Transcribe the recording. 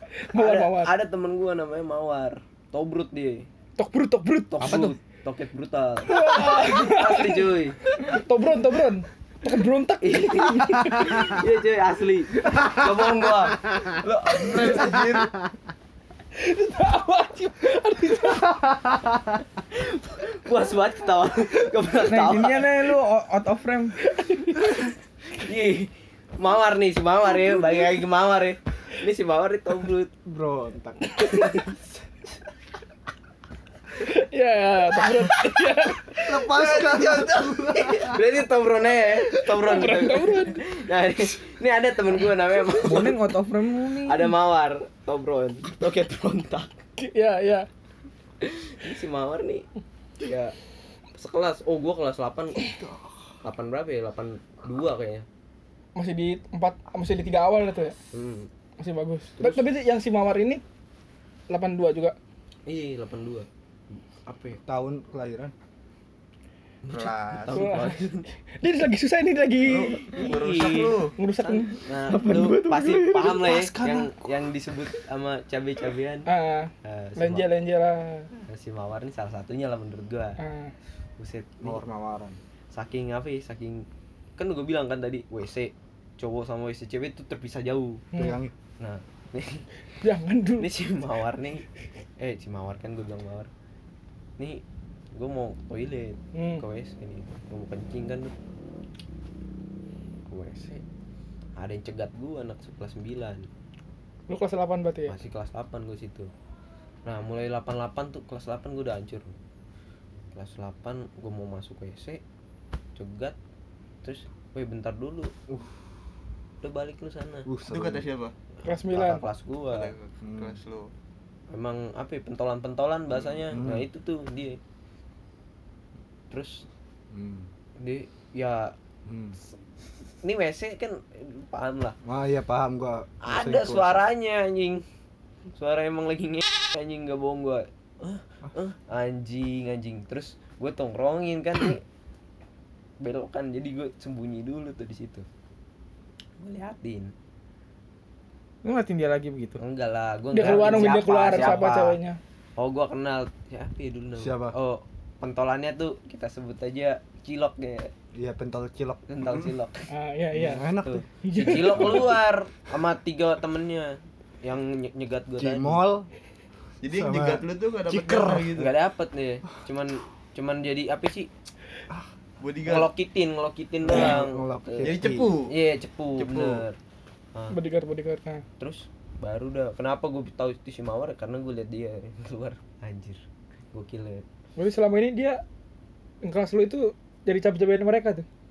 Mawar, ada, Mawar. ada temen gua namanya mawar tobrut dia Tok brut, tok brut. Tok brut, toket brutal asli cuy Tobron, tobron. Tok berontak. iya cuy asli Gak bohong gua lo Apa sih? puas banget ketawa gak pernah Nah, ketawa jadinya nih lu out of frame. Ih, mawar nih si mawar ya balik lagi ke mawar ya ini si mawar itu tobrut Bro, entak. Iya, iya, tok brut. Lepaskan. berarti tobronnya ya tobron gitu. nah ini, ini ada temen gua namanya Mawar. Boning out of frame lu nih. ada mawar tobron toket berontak Iya, iya. Ini si Mawar nih ya sekelas oh gua kelas 8 8 berapa ya 82 kayaknya Masih di empat, masih di tiga awal itu ya. hmm. Masih bagus. Tapi- Tapi yang si Mawar ini 82 juga. iya 82 apa ya Tahun kelahiran. Kelas. tahun Wah. kemarin. Dia lagi susah ini dia lagi Oh, Merusak lu. ngerusak nih. nah lu pasti paham lah ya yang yang disebut sama cabe-cabean Ah, Eh, si lenje Ma- lenje lah. si Mawar ini salah satunya lah menurut gua Ah, buset nih, Mawar mawaran. Hmm. saking apa ya saking kan gua bilang kan tadi WC cowok sama WC cewek itu terpisah jauh Hmm. Pegangin. nah nih Jangan dulu. ini si mawar nih eh si mawar kan gue bilang mawar nih gue mau ke toilet Hmm. ke wc ini gue mau kencing kan tuh ke wc ada yang cegat gue anak kelas 9 Lu kelas 8 berarti ya? masih kelas 8 gue situ nah mulai 88 tuh kelas 8 gue udah hancur kelas 8 gue mau masuk ke wc cegat terus woi bentar dulu uh udah balik lu sana Uh, Itu kata siapa? Kelas 9. Kakak kelas gue Kata Hmm. kelas lu. emang apa ya, pentolan-pentolan bahasanya Hmm. nah itu tuh dia terus Hmm. dia ya ini WC kan eh, paham lah Wah, iya paham gua. ada suaranya anjing suara emang lagi nge anjing gak bohong gua Hah? Hah? anjing anjing terus gue tongkrongin kan nih belokan jadi gue sembunyi dulu tuh di situ gue liatin Lu ngeliatin dia lagi begitu. enggak lah gue Dia keluar nungguin dia keluar siapa ceweknya. Oh gua kenal siapa ya dulu namanya? Siapa? Oh pentolannya tuh kita sebut aja cilok ya Iya pentol cilok. tentang cilok. Ah, iya iya. Enak tuh. Tuh. Si cilok keluar sama tiga temennya. yang nye- nyegat gue tadi Cimol. Jadi Sama jegat lu tuh gak dapet kicker. dana gitu. nggak dapet nih cuman cuman jadi apa sih Bodyguard. ngelokitin ngelokitin doang Iya, ngelokitin. Jadi cepu. iya cepu, Cepu. bener Ah, bodyguard bodyguard nah. terus baru dah kenapa gue tahu itu si mawar karena gue liat dia keluar anjir gokil ya Berarti selama ini dia kelas lu itu jadi cabai-cabian mereka tuh.